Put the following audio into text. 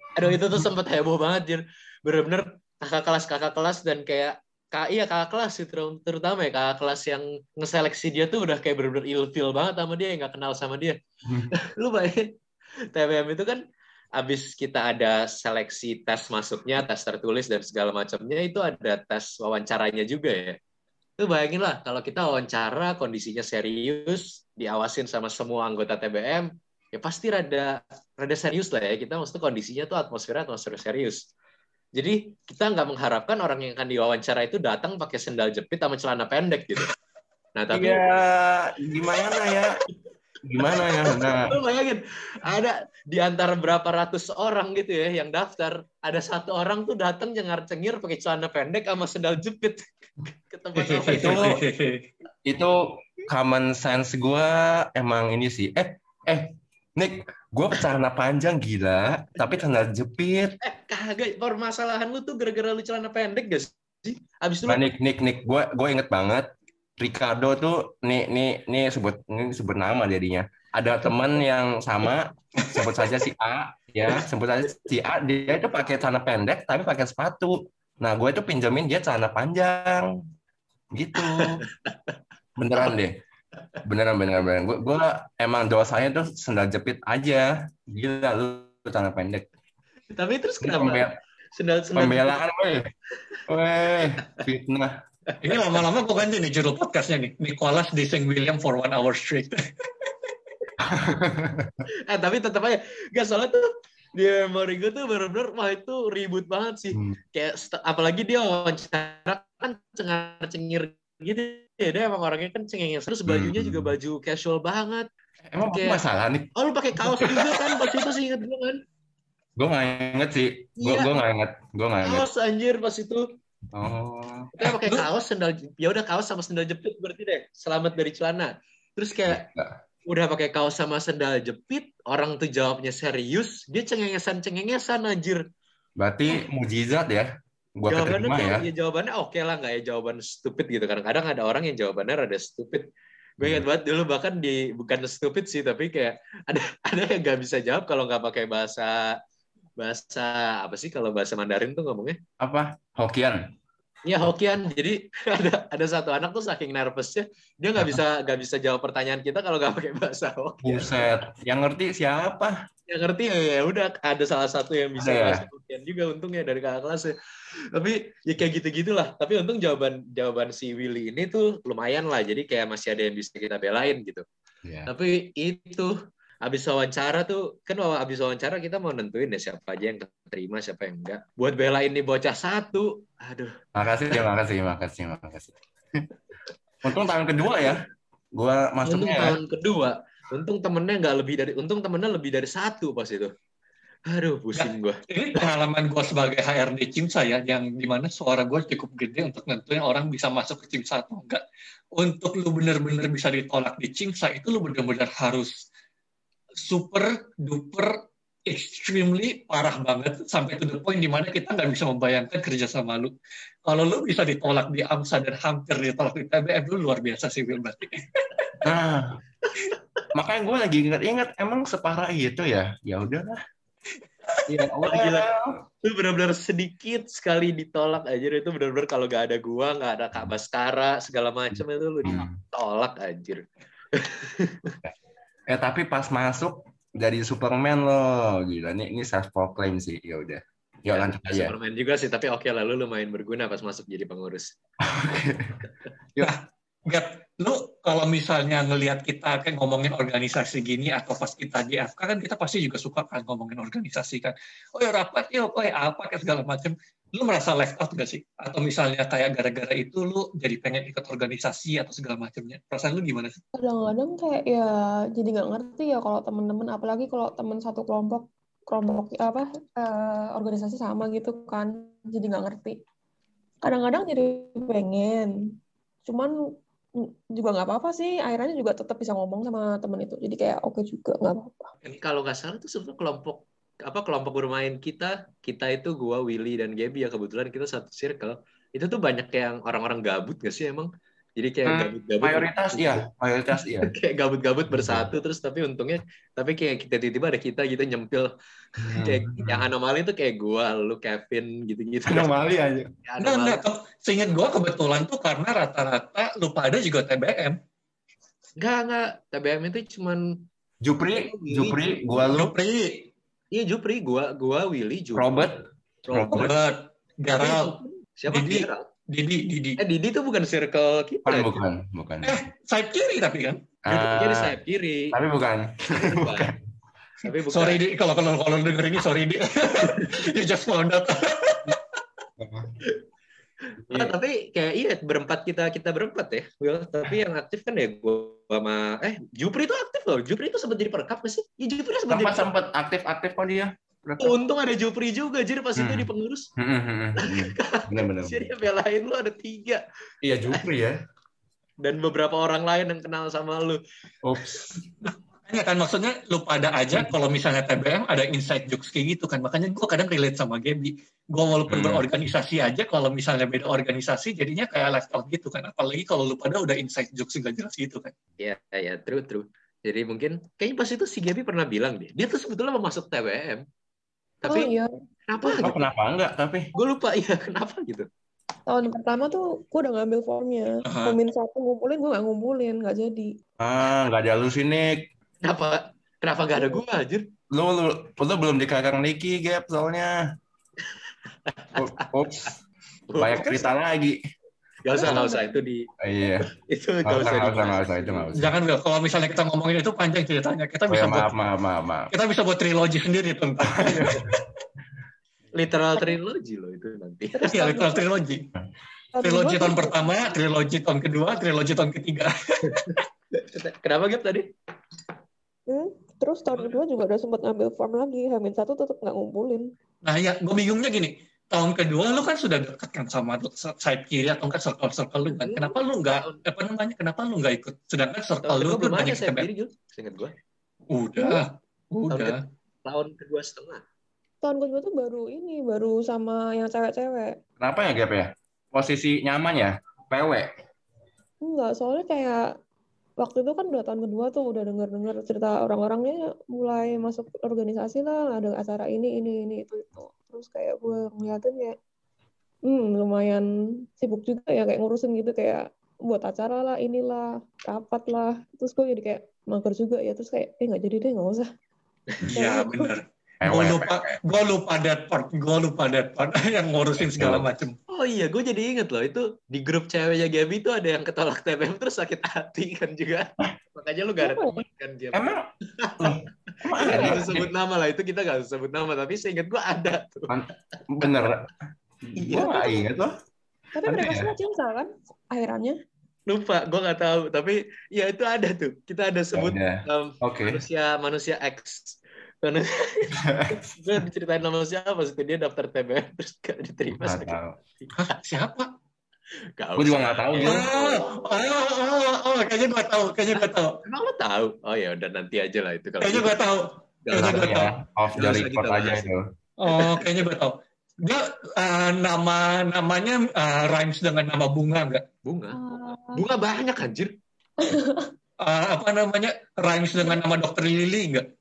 Aduh itu tuh sempet heboh banget Jir. Bener-bener kakak kelas kakak kelas dan kayak kak iya kakak kelas sih ter- terutama ya kakak kelas yang ngeseleksi dia tuh udah kayak bener-bener ilfeel banget sama dia yang nggak kenal sama dia. Lu bayangin TBM itu kan abis kita ada seleksi tes masuknya tes tertulis dan segala macamnya itu ada tes wawancaranya juga ya. Lu bayangin lah kalau kita wawancara kondisinya serius diawasin sama semua anggota TBM ya pasti rada rada serius lah ya kita maksudnya kondisinya tuh atmosfernya atmosfer serius jadi kita nggak mengharapkan orang yang akan diwawancara itu datang pakai sendal jepit sama celana pendek gitu nah tapi Iya, gimana ya? Gimana ya? Nah, lu bayangin ada di antara berapa ratus orang gitu ya yang daftar ada satu orang tuh datang cengar cengir pakai celana pendek sama sendal jepit ke tempat itu itu common sense gue emang ini sih. Eh, eh, Nick, gue celana panjang gila, tapi celana jepit. Eh, kagak. Permasalahan lu tuh gara-gara lu celana pendek gak sih? Abis itu nah, Nick, Nick, Nick, gue gue inget banget. Ricardo tuh, nih, nih, nih sebut, ini sebut nama jadinya. Ada teman yang sama, sebut saja si A, ya, sebut saja si A. Dia itu pakai celana pendek, tapi pakai sepatu. Nah, gue itu pinjemin dia celana panjang, gitu. Beneran deh beneran beneran beneran. Gue gue emang dosanya tuh sendal jepit aja. Gila lu, lu tanah pendek. Tapi terus kenapa? Pembel sendal sendal pembelaan weh. Weh fitnah. Ini lama-lama gue ganti nih judul podcastnya nih. Nicholas Dising William for one hour straight. Eh tapi tetap aja. Gak soalnya tuh di memori gue tuh bener-bener wah itu ribut banget sih. Hmm. kayak apalagi dia wawancara kan cengar-cengir gitu ya dia emang orangnya kan cengengnya terus bajunya hmm. juga baju casual banget. Emang kayak, masalah nih? Oh lu pakai kaos juga kan? Pas itu sih inget gue kan. Gue gak inget sih. Gue iya. gue gak inget gue gak inget kaos anjir pas itu. Oh. Kita pakai kaos sendal ya udah kaos sama sendal jepit berarti deh. Selamat dari celana. Terus kayak ya. udah pakai kaos sama sendal jepit orang tuh jawabnya serius dia cengengesan cengengesan anjir. Berarti mujizat ya gua jawabannya tuh, ya. ya jawabannya oke okay lah nggak ya jawaban stupid gitu kadang-kadang ada orang yang jawabannya rada stupid gue ingat hmm. banget dulu bahkan di bukan stupid sih tapi kayak ada ada yang nggak bisa jawab kalau nggak pakai bahasa bahasa apa sih kalau bahasa Mandarin tuh ngomongnya apa Hokkien Iya Hokian. Jadi ada ada satu anak tuh saking nervousnya dia nggak bisa nggak bisa jawab pertanyaan kita kalau nggak pakai bahasa Hokian. Buset. Yang ngerti siapa? Yang ngerti ya, ya udah ada salah satu yang bisa ya. Hokian juga untungnya dari kakak kelasnya. Tapi ya kayak gitu gitulah. Tapi untung jawaban jawaban si Willy ini tuh lumayan lah. Jadi kayak masih ada yang bisa kita belain gitu. Yeah. Tapi itu habis wawancara tuh kan habis wawancara kita mau nentuin ya siapa aja yang terima siapa yang enggak buat belain nih bocah satu aduh makasih ya makasih makasih makasih untung tahun kedua ya gua masuknya untung ya. tahun kedua untung temennya nggak lebih dari untung temennya lebih dari satu pas itu Aduh, pusing gue. Ini pengalaman gue sebagai HRD Cimsa ya, yang di mana suara gue cukup gede untuk nentuin orang bisa masuk ke Cimsa atau enggak. Untuk lu bener-bener bisa ditolak di Cimsa, itu lu bener-bener harus super duper extremely parah banget sampai to the point di mana kita nggak bisa membayangkan kerja sama lu. Kalau lu bisa ditolak di AMSA dan hampir ditolak di TBM, lu luar biasa sih Will berarti. Nah, makanya gue lagi ingat-ingat emang separah itu ya. Ya udahlah. Iya, oh, gila. Itu benar-benar sedikit sekali ditolak aja itu benar-benar kalau gak ada gua, nggak ada Kak Baskara segala macam itu lu hmm. ditolak anjir. Eh tapi pas masuk jadi Superman loh, gila. Ini ini self proclaim sih. Ya udah. Ya, lanjut aja. Superman juga sih, tapi oke lah lu lumayan berguna pas masuk jadi pengurus. Yuk. Gap, lu kalau misalnya ngelihat kita kan ngomongin organisasi gini atau pas kita di FK kan kita pasti juga suka kan ngomongin organisasi kan. Oh ya rapat yuk, oh ya apa kayak segala macam lu merasa left out gak sih? Atau misalnya kayak gara-gara itu lu jadi pengen ikut organisasi atau segala macamnya? Perasaan lu gimana sih? Kadang-kadang kayak ya jadi nggak ngerti ya kalau temen-temen, apalagi kalau temen satu kelompok kelompok apa uh, organisasi sama gitu kan, jadi nggak ngerti. Kadang-kadang jadi pengen, cuman juga nggak apa-apa sih akhirnya juga tetap bisa ngomong sama temen itu. Jadi kayak oke okay juga nggak apa-apa. Ini kalau nggak salah tuh sebetulnya kelompok apa kelompok bermain kita kita itu gua Willy dan Gaby ya kebetulan kita satu circle. Itu tuh banyak yang orang-orang gabut gak sih emang jadi kayak hmm, gabut-gabut mayoritas iya mayoritas iya kayak gabut-gabut bersatu terus tapi untungnya tapi kayak kita tiba-tiba ada kita gitu nyempil hmm. kayak yang anomali itu kayak gua lu Kevin gitu-gitu anomali aja ya, enggak enggak seingat gua kebetulan tuh karena rata-rata lu pada juga TBM enggak enggak TBM itu cuman Jupri, Jupri, gua lu. Jupri, Iya Jupri, gua gua Willy, Jupri. Robert. Robert. Robert. Garal. Siapa Didi. Didi, Didi. Eh Didi itu bukan circle kita. Bukan, bukan, bukan. Eh, sayap kiri tapi kan? Uh, jadi sayap kiri. Tapi bukan. bukan. Tapi bukan. Sorry Di, kalau kalau kalau denger ini sorry Di. you just found out. Yeah. tapi kayak iya berempat kita kita berempat ya, Will. Tapi yang aktif kan ya gue sama eh Jupri itu aktif loh. Jupri itu sempat jadi perekap gak sih? Ya, Jupri sempat, sempat aktif aktif kok dia. Oh, untung ada Jupri juga, jadi pas hmm. itu di pengurus. Hmm, hmm, hmm, hmm. Benar-benar. jadi belain lu ada tiga. Iya Jupri ya. Dan beberapa orang lain yang kenal sama lu. Ups. Makanya kan maksudnya lu pada aja kalau misalnya TBM ada inside jokes kayak gitu kan. Makanya gue kadang relate sama Gaby. Gue walaupun hmm. berorganisasi aja, kalau misalnya beda organisasi jadinya kayak left out gitu kan. Apalagi kalau lu pada udah inside jokes nggak jelas gitu kan. Iya, yeah, iya, yeah, true, true. Jadi mungkin kayaknya pas itu si Gaby pernah bilang deh, dia tuh sebetulnya mau masuk TBM. Tapi oh, iya. kenapa? Oh, gitu? Kenapa enggak? Tapi gue lupa ya kenapa gitu tahun pertama tuh gue udah ngambil formnya uh -huh. satu ngumpulin gue nggak ngumpulin nggak jadi ah nggak ada lu sini kenapa kenapa gak ada gue anjir lu lu, lu belum dikakang Niki gap soalnya Ups. Banyak cerita lagi. Gak usah, gak usah. Itu di... Iya. itu gak, usah, gak usah, gak usah, itu gak usah. Jangan, Bill. Kalau misalnya kita ngomongin itu panjang ceritanya. Kita bisa oh, ya, maaf, buat, maaf, maaf, maaf. Kita bisa buat trilogi sendiri tentang literal trilogy loh itu nanti. Iya, literal trilogy. Trilogi tahun pertama, trilogi tahun kedua, trilogi tahun ketiga. Kenapa Gap tadi? Hmm, terus tahun kedua juga udah sempat ngambil form lagi, Hamin satu tetap nggak ngumpulin. Nah ya, gue bingungnya gini, tahun kedua lu kan sudah dekat kan sama side kiri atau enggak circle circle lu kan. Kenapa lu nggak apa namanya? Kenapa lu nggak ikut? Sedangkan circle lu belum banyak side kiri juga, ingat gue. Udah, udah. Tahun kedua setengah tahun kedua tuh baru ini baru sama yang cewek-cewek kenapa ya Gap ya posisi nyaman ya PW enggak soalnya kayak waktu itu kan udah tahun kedua tuh udah denger-dengar cerita orang-orangnya mulai masuk organisasi lah ada acara ini ini ini itu itu terus kayak gue ngeliatin kayak hmm lumayan sibuk juga ya kayak ngurusin gitu kayak buat acara lah inilah rapat lah. Terus gue jadi kayak mager juga ya terus kayak eh nggak jadi deh nggak usah. Iya benar gue lupa gue lupa that part gue lupa that part yang ngurusin segala macem. Oh iya gue jadi inget loh itu di grup ceweknya Gaby tuh ada yang ketolak TBM terus sakit hati kan juga. Makanya lu gak ada teman kan dia. Emang emang ada sebut nama lah itu kita gak sebut nama tapi seinget gue ada tuh. Bener. Iya. Gue gak inget loh. Tapi mereka ya? semua cinta kan akhirannya lupa gue nggak tahu. Tapi ya itu ada tuh. Kita ada sebut um, okay. manusia manusia X. Karena gue diceritain nama siapa sih? Dia daftar TBM terus gak diterima Hah, siapa? Gak gue juga gak tahu ya. Oh, oh, kayaknya gue tahu, kayaknya gue tahu. Emang lo tahu? Oh ya udah nanti aja lah itu kalau. Kayaknya gue tahu. Kayaknya gue tahu. Off dari record aja itu. Oh, kayaknya gue tahu. Dia uh, nama namanya uh, rhymes dengan nama bunga enggak? Bunga. Bunga banyak anjir. uh, apa namanya? Rhymes dengan nama dokter Lili enggak?